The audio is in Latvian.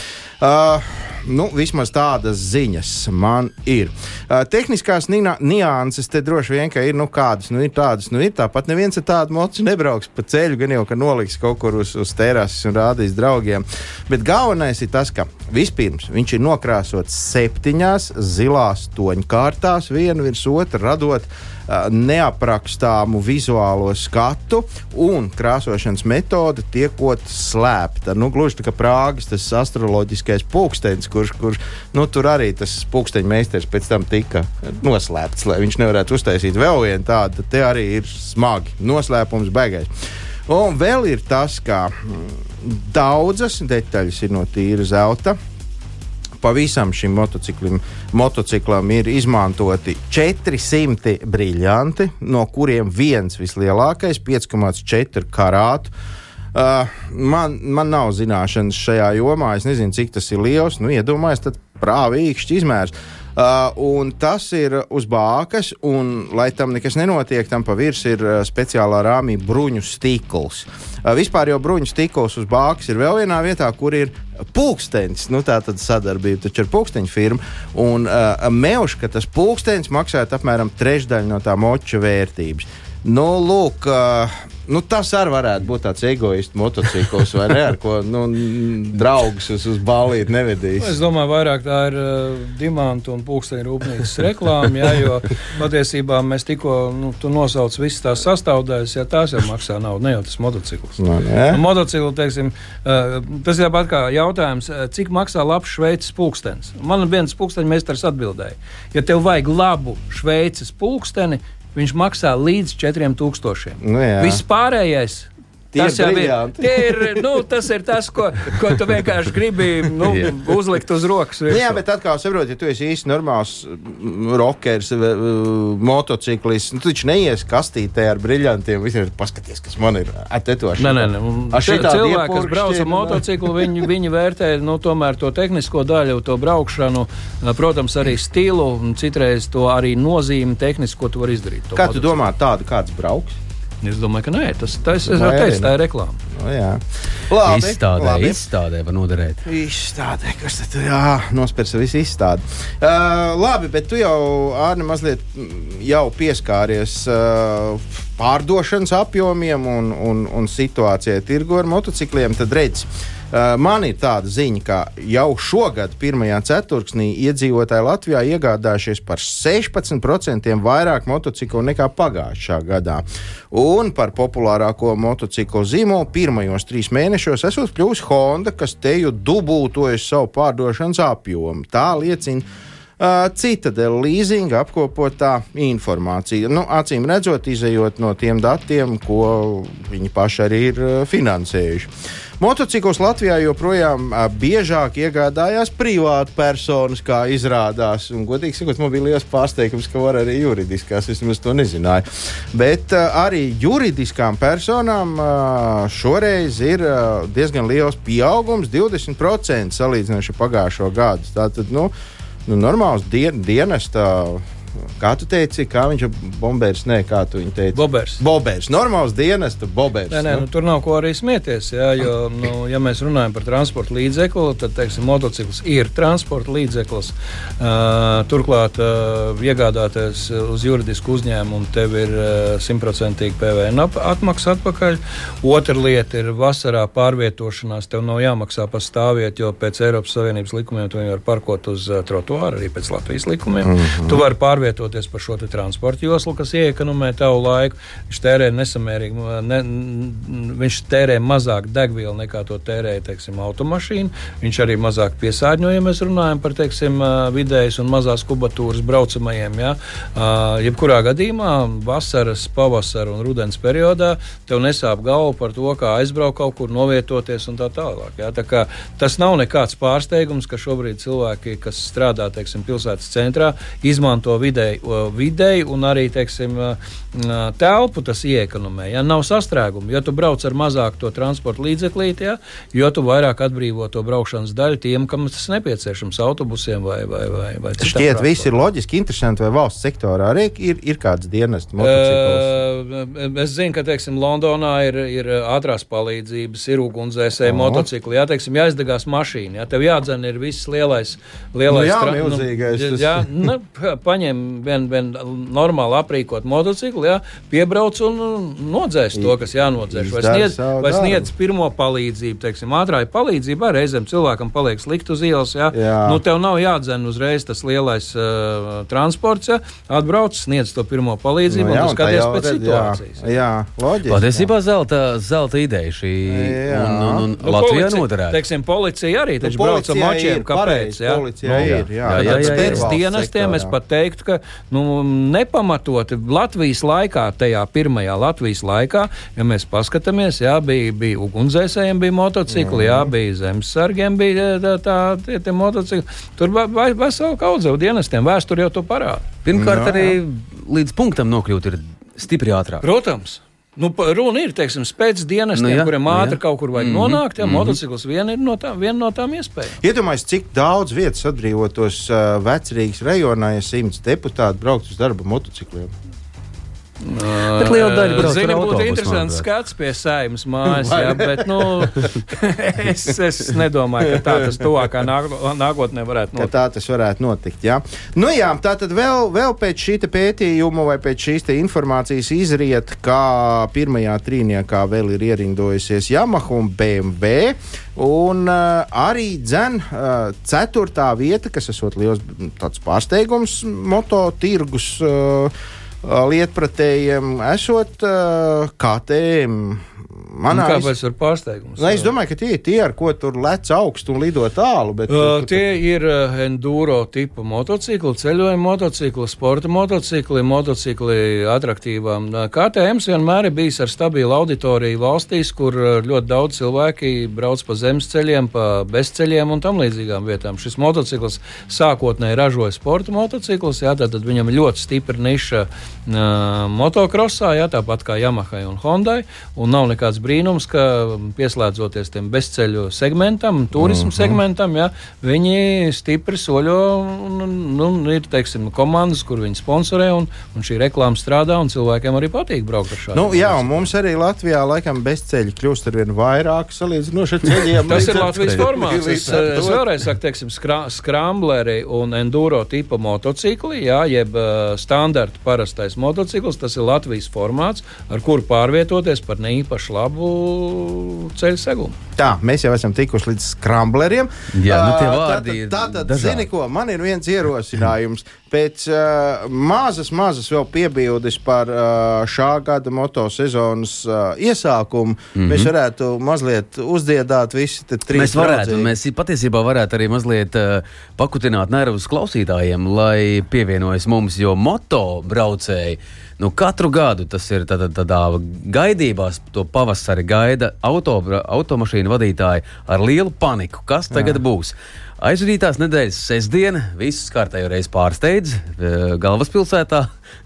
Uh, nu, vismaz tādas ziņas man ir. Uh, tehniskās nianses te droši vien ir nu, kādas, nu, ir tādas, nu, ir tāpat. Neviens ar tādu mocu nebrauks pa ceļu, gan jau, ka noliks kaut kur uz, uz terases un rādīs draugiem. Bet galvenais ir tas, ka vispirms viņš ir nokrāsots septiņās zilās toņkārtās, vienu virs otru radot neaprakstāmu vizuālo skatu un krāsošanas metode tiekot slēpta. Nu, gluži tā kā Prāgas astroloģiskais pulkstenis, kurš, kurš nu, tur arī tas pulksteņa meistars pēc tam tika noslēpts, lai viņš nevarētu uztaisīt vēl vienu tādu. Te arī ir smagi noslēpums beigās. Un vēl ir tas, ka daudzas detaļas ir no tīra zelta pavisam šim motociklim, motociklam ir izmantoti 400 briljanti, no kuriem viens vislielākais - 5,4 karātu. Uh, man, man nav zināšanas šajā jomā. Es nezinu, cik tas ir liels. Nu, iedomājieties, prāvīgs izmērs. Uh, un tas ir uz bākas, un, lai tam nekas nenotiek, tam pa virsmu ir uh, speciālā rāmī bruņu stikls. Uh, vispār jau bruņu stikls uz bākas ir vēl vienā vietā, kur ir pulkstenis. Nu, tā tad sadarbība taču ar pulksteņu firmu. Un uh, meuš, ka tas pulkstenis maksāja apmēram trešdaļu no tā moča vērtības. Nu, lūk, nu, tas arī varētu būt tāds egoists motocikls, vai ne? Ar ko nu, draugs uz, uz balīti nevedīs. Es domāju, vairāk tā ir uh, dimanta un pūksteņa rūpnīcas reklāma, jā, jo patiesībā mēs tikko nu, nosauc visas tās sastāvdaļas, ja tās jau maksā naudu, ne jau tas motocikls. Nu, nē. Nu, motociklu, teiksim, uh, tas ir tāpat kā jautājums, cik maksā labs šveicis pulkstenis. Man viens pulksteņa meistars atbildēja, ja tev vajag labu šveicis pulksteni, viņš maksā līdz 4000. Nu. Viss pārējais. Tie Tas ir jau ir, briljanti. tie ir, nu, tas ir tas, ko, ko tu vienkārši gribi nu, uzlikt uz rokas. Nu, jā, bet atkal saproti, ja tu esi īsti normāls mm, uh, motociklists, nu, tu taču neies kastītē ar briljantiem. Visiem ir paskaties, kas man ir atetoši. Nē, nē, nē. Cilvēki, kas brauc ar vai? motociklu, viņi, viņi vērtē nu, tomēr to tehnisko daļu, to braukšanu, protams, arī stilu un citreiz to arī nozīmi tehniski, ko tu vari izdarīt. to Kā tu motociklu. domā, tādu kāds brauks? Es domāju, ka nē, tas, tas es teikt, ne? tā ir reklāma. Nu, jā, labi. Izstādē, labi. izstādē var noderēt. Izstādē, kas tad ir? Jā, nospērts visu izstādi. Uh, labi, bet tu jau, Arni, mazliet mm, jau pieskāries uh, pārdošanas apjomiem un, un, un situācijai tirgu ar motocikliem. Tad redz, uh, man ir tāda ziņa, ka jau šogad, pirmajā ceturksnī, iedzīvotāji Latvijā iegādājušies par 16% vairāk motociklu nekā pagājušā gadā. Un par populārāko motociklu zīmolu pirmajos trīs mēnešos esot kļuvusi Honda, kas teju dubultojas savu pārdošanas apjomu. Tā liecina. Uh, Citadela leasinga apkopotā informācija. Nu, acīm redzot, izējot no tiem datiem, ko viņi paši arī ir uh, finansējuši. Motociklus Latvijā joprojām uh, biežāk iegādājās privāti personas, kā izrādās. Un, godīgi sakot, man bija liels pārsteigums, ka var arī juridiskās. Es nemaz to nezināju. Bet arī juridiskām personām šoreiz ir diezgan liels pieaugums, 20% salīdzinoši ar pagājušo gadu. Tātad, nu, nu, normāls dien, dienesta. Kā tu teici, kā viņš ir bombērs? Nē, kā tu viņu teici? Bobers. Bobērs. Normāls dienesta bobērs. Nē, nē, nu, tur nav ko arī smieties. Jā, jo, nu, ja mēs runājam par transporta līdzekli, tad teiksim, motociklis ir transporta līdzeklis. Uh, turklāt, uh, iegādāties uz juridisku uzņēmumu, tev ir simtprocentīgi uh, PVN atmaksa atpakaļ. Otra lieta ir vasarā pārvietošanās. Tev nav jāmaksā par stāvvietu, jo pēc Eiropas Savienības likumiem tu viņu var parkot uz uh, trotuāra, arī pēc Latvijas likumiem. Mm -hmm. Tu vari pārvietoties pa šo transporta joslu, kas iekonomē tavu laiku. Viņš tērē nesamērīgi, ne, viņš tērē mazāk degvielu nekā to tērēja teiksim, automašīna. Viņš arī mazāk piesārņo, ja mēs runājam par teiksim, vidējas un mazās kubatūras braucamajiem. Ja? Jebkurā gadījumā vasaras, pavasara un rudens periodā tev nesāp galva par to, kā aizbraukt kaut kur, novietoties un tā tālāk. Ja? Tā kā tas nav nekāds pārsteigums, ka šobrīd cilvēki, kas strādā teiksim, pilsētas centrā, izmanto vidēji, vidēji un arī teiksim, telpu tas iekonomē. Ja? Nav sastrēgumu. Ja tu brauc ar mazāku to transporta līdzeklīti, ja? jo tu vairāk atbrīvo to braukšanas daļu tiem, kam tas nepieciešams, autobusiem vai, vai, vai, vai citām Šķiet, viss ir transporta loģiski, interesanti, vai valsts sektorā arī ir, ir kāds dienests motocikls. Es zinu, ka teiksim, Londonā ir, ir ātrās palīdzības, ir ugunsdzēsēji, motocikli. Jā, teiksim, jāizdegās mašīna. Jā, tev jādzen ir viss lielais, lielais Nu jā, tra- milzīgais tas. jā, nu, pa- paņem vienu vien normāli aprīkot motociklu, jā, piebrauc un nodzēs to, kas jānodzēš. Vai sniedz, vai sniedz pirmo palīdzību, teiksim, ātrā palīdzība arī reizēm cilvēkam paliek slikt uz ielas. Jā. Jā. Nu, tev nav jādzen uzreiz tas lielais uh, transports, jā, atbrauc, sniedz to pirmo palīdzību Nu jā, un un skaties pēc redz, situācijas. Jā, jā loģiski. Patiesībā zelta, zelta ideja šī Jā. un, un, un Nu, Latvijā policija- noderētu. Teiksim, policija arī taču Nu, brauc ar policijai močiem. ir, Kāpēc? pareizi, jā? policijai Nu, ir, jā. Jā, jā, Tātad jā, pēc jā. dienestiem es sektorā. pat teiktu, ka nu, nepamatoti Latvijas laikā, tajā pirmajā Latvijas laikā, ja mēs paskatāmies, jā, bija, bija ugunsdzēsējiem, bija motocikli, jā, bija zemesargiem, bija tā, tā, tie, tie motocikli. Tur va- vesela kaudze dienestiem, vēsture jau to parāda. Pirmkārt, Jā. arī līdz punktam nokļūt ir stipri ātrāk. Protams. Nu, runa ir teiksim, pēc dienestiem, Nu, jā, kuriem nu, ātri jā. kaut kur vajag mm -hmm, nonākt. Ja, mhm. mm -hmm. Motocikls vien ir no, tā, viena no tām iespējām. Iedomājieties, cik daudz vietas atbrīvotos uh, vecrīgas rajonā, ja simts deputāti brauktu uz darbu motocikliem. Bet liela daļa brauc Zini, ar būtu autobusu, interesants manuprāt. skats pie saimnes mājas, jā, bet nu, es, es nedomāju, ka tā tas tuvākā nāk- nākotnē varētu ka notikt. tā tas varētu notikt. Jā, nu, jā tā tad vēl, vēl pēc šī te pētījuma vai pēc šīs te informācijas izriet, ka pirmajā trīniekā vēl ir ierindojusies Yamaha un BMW. Un uh, arī dzen, uh, ceturtā vieta, kas esot liels tāds pārsteigums moto tirgus uh, lietpratējiem, esot uh, KTM. Manā iz- Kāpēc ar pārsteigumu? Nu, es domāju, ka tie ir tie, ar ko tur lec augstu un lido tālu. Bet, Uh, tie ir uh, enduro tipa motocikli, ceļojuma motocikli, sporta motocikli, motocikli attraktīvām. Uh, KTM vienmēr ir bijis ar stabilu auditoriju valstīs, kur uh, ļoti daudz cilvēki brauc pa zemes ceļiem, pa bezceļiem un tam līdzīgām vietām. Šis motociklis sākotnēji ražoja sporta motociklus, jā, tad viņam ir ļoti stipra niša uh, motokrosā, jā, tāpat kā Yamaha un Honda. Un nav nekāds brīnums, ka pieslēdzoties tam bezceļu segmentam, turismu uh -huh. segmentam, ja, viņi stipri soļo. Un, ir teiksim, komandas, kur viņi sponsorē, un, un šī reklāma strādā, un cilvēkiem arī patīk braukt ar šādu. Nu, jā, un mums arī Latvijā laikam bezceļi kļūst ar vien vairāk salīdzinoši ar ceļiem. Tas ir Latvijas formāts. Es, es vēlreiz saku, teiksim, skra, skrambleri un enduro tipa motocikli, jā, jeb uh, standarta parastais motociklis. Tas ir Latvijas formāts, ar kuru pārvietoties par neīpaši labu ceļu segumu. Tā, mēs jau esam tikuši līdz skrambleriem. Jā, nu tie vārdi ir tā, tad, dažādi. zini, ko man ir viens ierosinājums. Pēc uh, mazas, mazas vēl piebildes par uh, šā gada motosezonas uh, iesākumu, mm Mhm. -hmm. mēs varētu mazliet uzdziedāt visi trīs. Mēs varētu, draudzīgi. mēs patiesībā varētu arī mazliet uh, pakutināt nervus klausītājiem, lai pievienojas mums, jo moto braucēji. Nu, katru gadu tas ir tādā, tādā gaidībā, to pavasari gaida auto, automašīnu vadītāji ar lielu paniku. Kas tagad Jā. būs? Aizvadītās nedēļas sestdiena visus kārtējo reizi pārsteidz eh, galvaspilsētā.